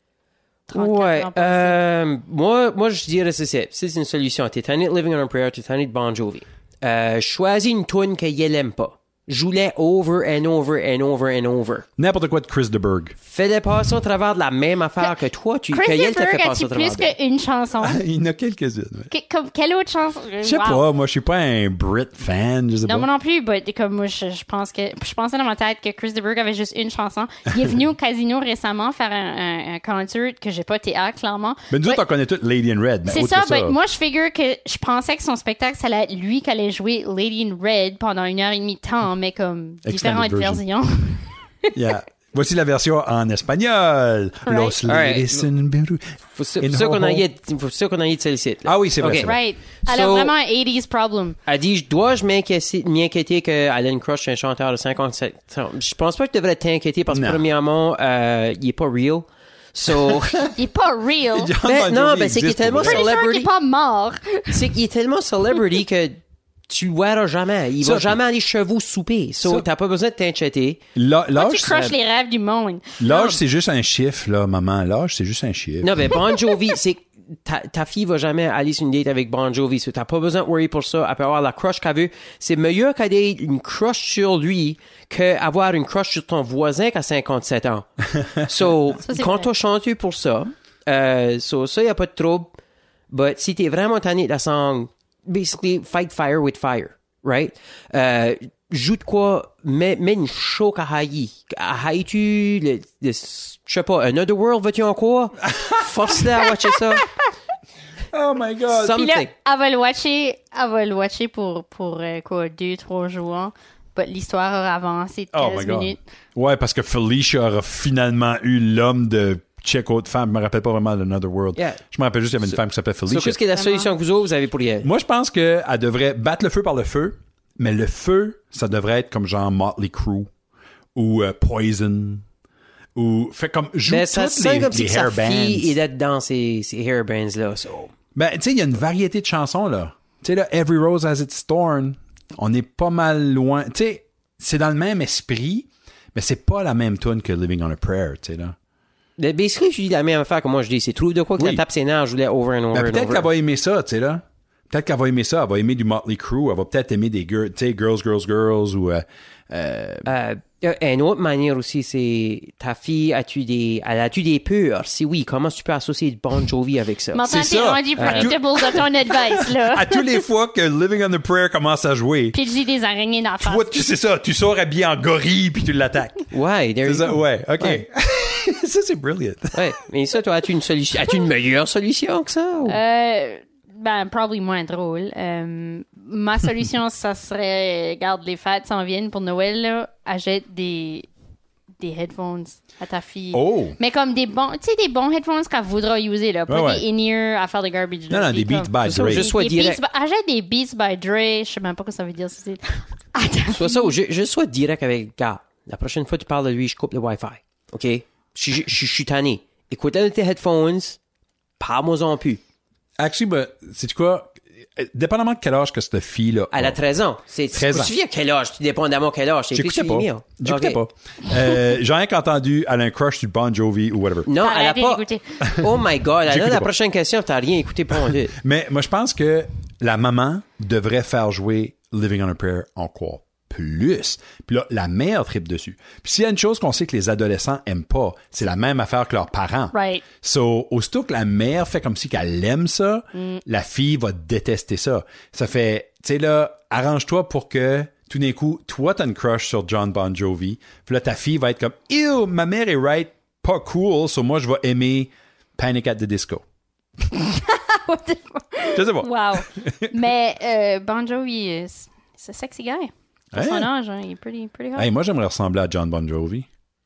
34 Ouais, ans passés. euh, moi, moi, je dirais c'est ça. C'est une solution. T'es tanné de Living on a Prayer, t'es tanné de Bon Jovi. Euh, choisis une tune qu'elle aime pas. Joue-la over and over and over and over. N'importe quoi de Chris DeBerg. Fais-les passer au travers de la même affaire ah, que toi, tu, que elle t'a Christopher, fait passer as-tu au travers. plus d'elle. qu'une chanson? Il y en a quelques-unes. ouais. Que- comme, quelle autre chanson? Je sais pas, moi, je suis pas un Brit fan, je sais Non, pas. moi non plus, but comme moi, je, je pense que, je pensais dans ma tête que Chris DeBerg avait juste une chanson. Il est venu au casino récemment faire un, un, un concert que j'ai pas été à, clairement. Mais nous But- autres, on connaît toutes Lady in Red. mais C'est autre ça, que ça ben, moi je figure que je pensais que son spectacle, ça allait être lui qui allait jouer Lady in Red pendant une heure et demie de temps, mais comme Extended différentes version. versions. Yeah. Voici la version en espagnol. Right. Los Ladies in Blue. Faut ça- In faut ça qu'on Ho-Ho. aille, faut ça qu'on aille de celle-ci. là. Ah oui, c'est vrai, Ok. c'est vrai. right. Alors So- vraiment un 80s problem. Elle dit, dois-je m'inquiéter, m'inquiéter que Alan Crush est un chanteur de 57 ans? Je pense pas que tu devrais t'inquiéter parce que, Non. premièrement, euh, il est pas real. So, Il est pas real. John Ben, Bon non, Jovi ben, c'est qu'il est existe tellement pour vrai. Je suis sûr qu'il est pas mort. c'est qu'il est tellement celebrity que tu le verras jamais. Il Ça, va jamais aller chevaux souper. So, ça- t'as pas besoin de t'inquiéter. Lâ- tu Lâche, crushes les rêves du monde. L'âge, c'est juste un chiffre, là, maman. L'âge, c'est juste un chiffre. Non, mais Bon Jovi, c'est que ta, ta fille va jamais aller sur une date avec Bon Jovi, so t'as pas besoin de worry pour ça. Elle peut avoir la crush qu'elle veut. C'est meilleur qu'elle ait une crush sur lui qu'avoir une crush sur ton voisin qui a 57 ans. So, Ça, c'est quand vrai. t'as chanté pour ça, euh, so, ça, y a pas de trouble. But si t'es vraiment tanné de la song, basically, fight fire with fire, right? Euh, joue de quoi, mets, mets une show à haï. À tu le, le- je sais pas, Another World, veux-tu encore? Force-la à watcher ça. Oh my God. Puis Euh, là, Something. elle va le watcher, elle va le watcher pour, pour euh, quoi, deux, trois jours. But l'histoire aura avancé de Oh 15 my God. minutes. Ouais, parce que Felicia aura finalement eu l'homme de check autre femme. Je me rappelle pas vraiment de Another World. Yeah. Je me rappelle juste qu'il y avait une femme qui s'appelait So, Felicia. qu'est-ce que la solution que vous autres, vous avez pour y aller? Moi, je pense qu'elle devrait battre le feu par le feu, mais le feu, ça devrait être comme genre Motley Crue ou euh, Poison Ou fait comme joue Ben, ça toutes sonne les, comme les si que sa hairbands. fille est d'être dans ces, ces hairbands-là. so. Ben, tu sais, il y a une variété de chansons, là. Tu sais, là, Every Rose Has Its Thorn, on est pas mal loin. Tu sais, c'est dans le même esprit, mais c'est pas la même tune que Living on a Prayer, tu sais, là. Ben, Basically, je dis la même affaire que moi je dis. C'est trouve de quoi que Oui. la tape ses nerfs, je voulais over and over. Ben, and peut-être over. qu'elle va aimer ça, tu sais, là. Peut-être qu'elle va aimer ça. Elle va aimer du Motley Crue. Elle va peut-être aimer des girls, tu sais, Girls, Girls, Girls, ou... euh, Euh, euh, une autre manière aussi, c'est ta fille, as-tu des, elle a-tu des peurs? Si oui, comment tu peux associer de Bon Jovi avec ça? M'entends, C'est t'es ça. rendu Euh, predictable de ton advice, là. à tous les fois que Living on a Prayer commence à jouer, Puis j'ai des araignées dans la face. toi, tu sais ça, tu sors habillé en gorille, puis tu l'attaques. Ouais, there C'est you ça, go. ouais, OK. Ouais. ça, c'est brilliant. Ouais. Mais ça, toi, as-tu une solution, as-tu une meilleure solution que ça? ou- Euh, ben, probably moins drôle. Euh, ma solution, ça serait, garde les fêtes s'en viennent pour Noël, là, achète des, des headphones à ta fille. Oh! Mais comme des bons, tu sais, des bons headphones qu'elle voudra user, là. Pas Ouais, ouais. des in-ear à faire des garbage. Non, là, non, des Beats comme- by ça, Dre. je sois des direct. Beats by- achète des Beats by Dre, je sais même pas ce que ça veut dire. si c'est- à ta Soit ça, ou je, je sois direct avec gars. La prochaine fois que tu parles de lui, je coupe le Wi-Fi. OK? Je, je, je suis tanné. Écoute un de tes headphones, parle-moi en plus. Actually, ben, c'est quoi? Euh, Dépendamment de quel âge que cette fille-là. Elle a, a 13 ans. C'est, 13 tu ans. te souviens quel âge? Tu dépendamment quel âge. C'est J'écoutais écrit pas. sur les miens. OK. J'écoutais pas. Euh, J'ai rien qu'entendu, elle a un crush sur Bon Jovi ou whatever. Non, T'as elle a arrêté pas. d'écouter. Oh my god, elle a J'écoutais la pas. prochaine question, t'as rien écouté pour dit. Mais moi, je pense que la maman devrait faire jouer Living on a Prayer encore plus. Puis là, la meilleure trip dessus. Puis s'il y a une chose qu'on sait que les adolescents aiment pas, c'est la même affaire que leurs parents. Right. So, aussitôt que la mère fait comme si qu'elle aime ça, Mm. la fille va détester ça. Ça fait, tu sais là, arrange-toi pour que tout d'un coup, toi, t'as une crush sur John Bon Jovi. Puis là, ta fille va être comme, ew, ma mère est right, pas cool, so moi, je vais aimer Panic at the Disco. Je sais pas. Wow. Mais euh, Bon Jovi, euh, c'est- c'est sexy guy. À Hein? son âge, hein, il est pretty, pretty hot. Ah. Hey, moi, j'aimerais ressembler à John Bon Jovi.